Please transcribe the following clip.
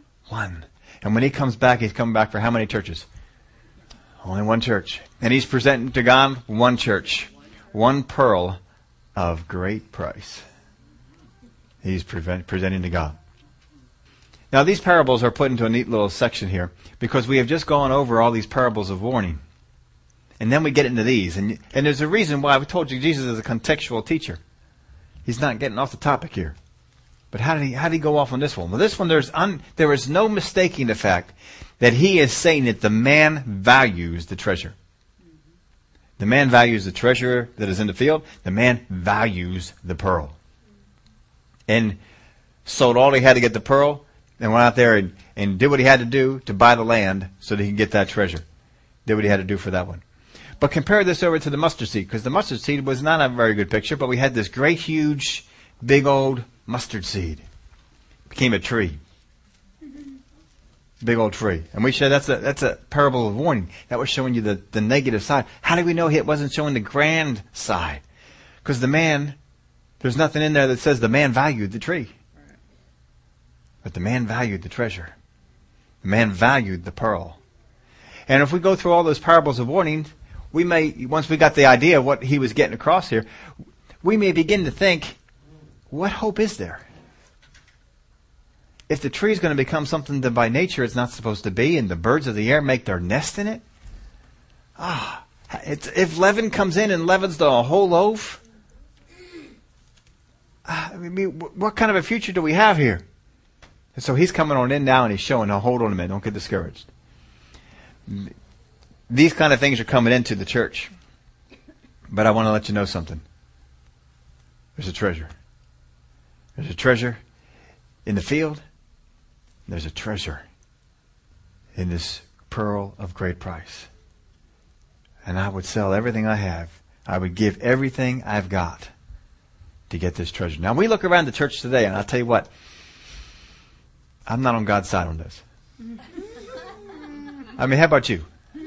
1. And when he comes back, he's coming back for how many churches? Only one church. And he's presenting to God one church. One pearl of great price. He's presenting to God. Now, these parables are put into a neat little section here because we have just gone over all these parables of warning. And then we get into these. And, and there's a reason why we told you Jesus is a contextual teacher. He's not getting off the topic here. But how did he, how did he go off on this one? Well, this one, there's un, there is no mistaking the fact that he is saying that the man values the treasure. The man values the treasure that is in the field. The man values the pearl. And sold all he had to get the pearl and went out there and, and did what he had to do to buy the land so that he could get that treasure. Did what he had to do for that one. But compare this over to the mustard seed, because the mustard seed was not a very good picture, but we had this great, huge, big old mustard seed. Became a tree. Big old tree. And we said that's a, that's a parable of warning. That was showing you the, the negative side. How do we know it wasn't showing the grand side? Because the man, there's nothing in there that says the man valued the tree. But the man valued the treasure. The man valued the pearl. And if we go through all those parables of warning, we may, once we got the idea of what he was getting across here, we may begin to think, what hope is there? If the tree is going to become something that by nature it's not supposed to be, and the birds of the air make their nest in it, ah, if leaven comes in and leavens the whole loaf, ah, I mean, what kind of a future do we have here? And so he's coming on in now and he's showing, now hold on a minute, don't get discouraged. these kind of things are coming into the church. But I want to let you know something. There's a treasure. There's a treasure in the field. There's a treasure in this pearl of great price. And I would sell everything I have. I would give everything I've got to get this treasure. Now we look around the church today and I'll tell you what, I'm not on God's side on this. I mean, how about you?